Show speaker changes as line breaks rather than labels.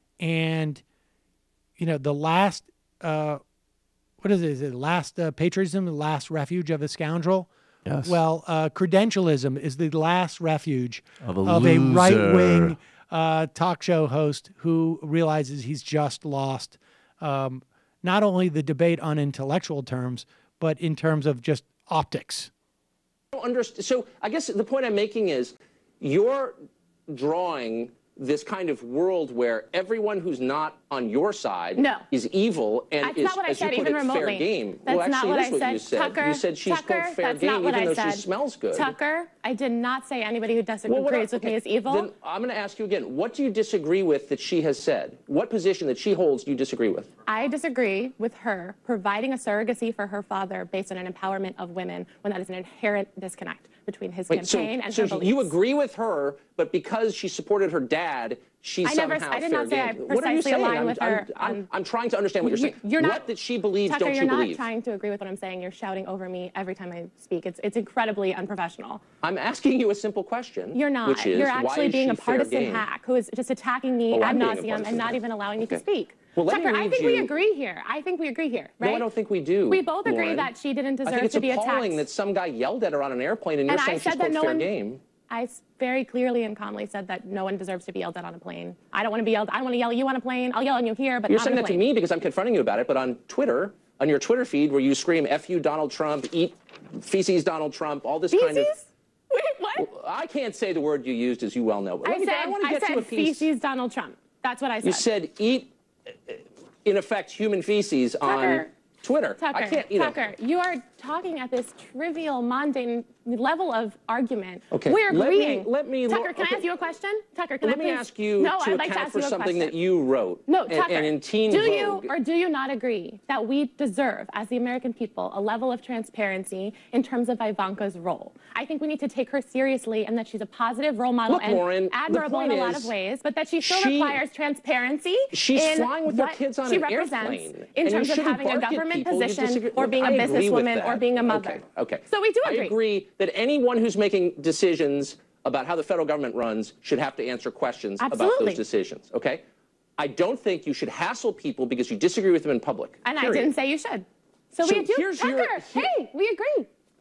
and you know the last uh, what is it? Is it last uh, patriotism, the last refuge of a scoundrel?
Yes.
Well, uh, credentialism is the last refuge
Of a
a right wing uh, talk show host who realizes he's just lost um, not only the debate on intellectual terms, but in terms of just optics.
So I guess the point I'm making is you're drawing this kind of world where everyone who's not on your side
No.
is evil and
That's
is,
not what I said,
put
even
it,
remotely.
fair game.
That's
well,
not
actually,
what
it is
I
what
said.
you said.
Tucker,
you said she's
Tucker,
fair
that's
game,
not what
even
I
though
said.
she smells good.
Tucker, I did not say anybody who disagrees
Well, what-
with me is evil.
Then I'm going to ask you again. What do you disagree with that she has said? What position that she holds do you disagree with?
I disagree with her providing a surrogacy for her father based on an empowerment of women when that is an inherent disconnect between his
Wait, so,
campaign and
so
her beliefs.
you agree with her, but because she supported her dad, she's
I never-
somehow
I did not say I
game. what are you
precisely
saying?
align
I'm,
with
I'm-
her
I'm,
on-
I'm trying to understand what you're saying.
You're not,
what that she believes,
Tucker,
don't
you're
you
not trying to agree with what I'm saying. You're shouting over me every time I speak. It's it's incredibly unprofessional.
I'm asking you a simple question.
You're not.
Which is,
You're actually being a partisan
game?
hack who is just attacking me
Oh,
ad
I'm being a
nauseum and not even allowing me to speak.
Well, let me
Tucker, I think we agree here. I think we agree here, right?
No, I don't think we do.
We both agree
Lauren.
that she didn't
I
deserve
think it's
to be
appalling
attacked.
that some guy yelled at her on an airplane, and you're
And I
saying
said
she's
that no
fair
one-
game.
I very clearly and calmly said that no one deserves to be yelled at on a plane. I don't want to be yelled. I don't want to yell at you on a plane. I'll yell at you here, but
You're saying
on a
that to me because I'm confronting you about it, but on Twitter, on your Twitter feed, where you scream "F you, Donald Trump," "Eat feces, Donald Trump," all this kind of.
Feces? Wait, what?
I can't say the word you used, as you well know. But
I
me-
said,
want to
I
get to a
said
piece.
feces Donald Trump. That's what I said.
You said eat, in effect, human feces on
Tucker,
Twitter.
Tucker,
I can't, you know.
Tucker, you are talking at this trivial, mundane level of argument.
Okay,
We're
let me-
agreeing.
let me
Tucker, can
okay.
I ask you a question? Tucker, can
Let
I
me ask you
no,
to
I'd like to ask
for
you a
something
question.
that you wrote.
No, Tucker.
and in Teen
do
Vogue.
you or do you not agree that we deserve, as the American people, a level of transparency in terms of Ivanka's role? I think we need to take her seriously, and that she's a positive role model
Look,
and
Lauren,
admirable in a lot
is
of ways, but that she still
she-
requires transparency.
She's
in
flying with her kids on an airplane.
in
and
terms of having a government position or being a businesswoman or being a mother.
Okay, okay.
So we do agree.
I agree that anyone who's making decisions about how the federal government runs should have to answer questions about those decisions. Okay. I don't think you should hassle people because you disagree with them in public.
And I didn't say you should. So,
So
we do.
here's
Tucker,
your- here-
hey, we agree.